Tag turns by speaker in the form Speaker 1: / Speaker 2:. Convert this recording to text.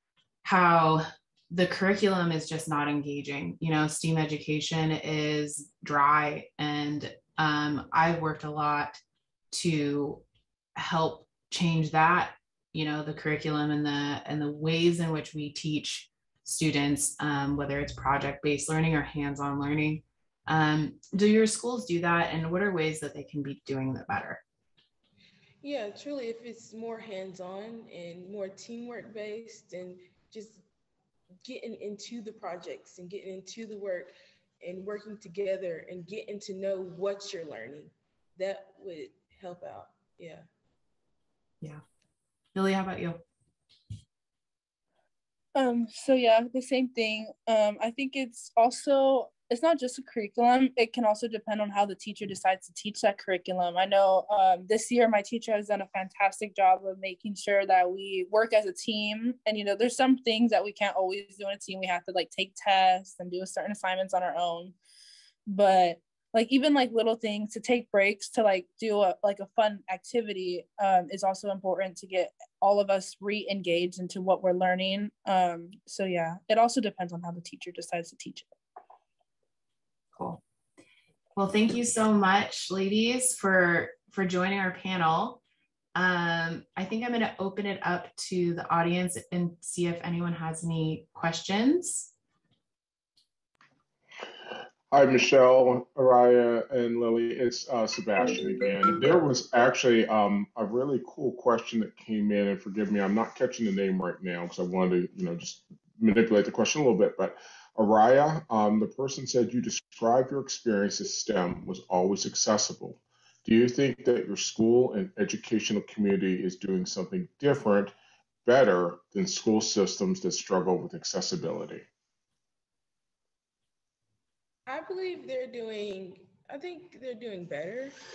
Speaker 1: how the curriculum is just not engaging you know steam education is dry and um, i've worked a lot to help change that you know the curriculum and the and the ways in which we teach students um, whether it's project based learning or hands-on learning. Um, do your schools do that? And what are ways that they can be doing that better?
Speaker 2: Yeah truly if it's more hands-on and more teamwork based and just getting into the projects and getting into the work and working together and getting to know what you're learning that would help out. Yeah
Speaker 1: yeah. Lily, how about you?
Speaker 3: Um, so yeah, the same thing. Um, I think it's also it's not just a curriculum. It can also depend on how the teacher decides to teach that curriculum. I know um, this year my teacher has done a fantastic job of making sure that we work as a team. And you know, there's some things that we can't always do in a team. We have to like take tests and do certain assignments on our own. But like even like little things to take breaks to like do a like a fun activity um, is also important to get all of us re-engaged into what we're learning um, so yeah it also depends on how the teacher decides to teach it.
Speaker 1: Cool. Well thank you so much ladies for for joining our panel. Um, i think i'm going to open it up to the audience and see if anyone has any questions
Speaker 4: Hi, Michelle, Araya, and Lily. It's uh, Sebastian again. There was actually um, a really cool question that came in, and forgive me, I'm not catching the name right now because I wanted to, you know, just manipulate the question a little bit. But Araya, um, the person said you described your experience as STEM was always accessible. Do you think that your school and educational community is doing something different, better than school systems that struggle with accessibility?
Speaker 2: I believe they're doing, I think they're doing better.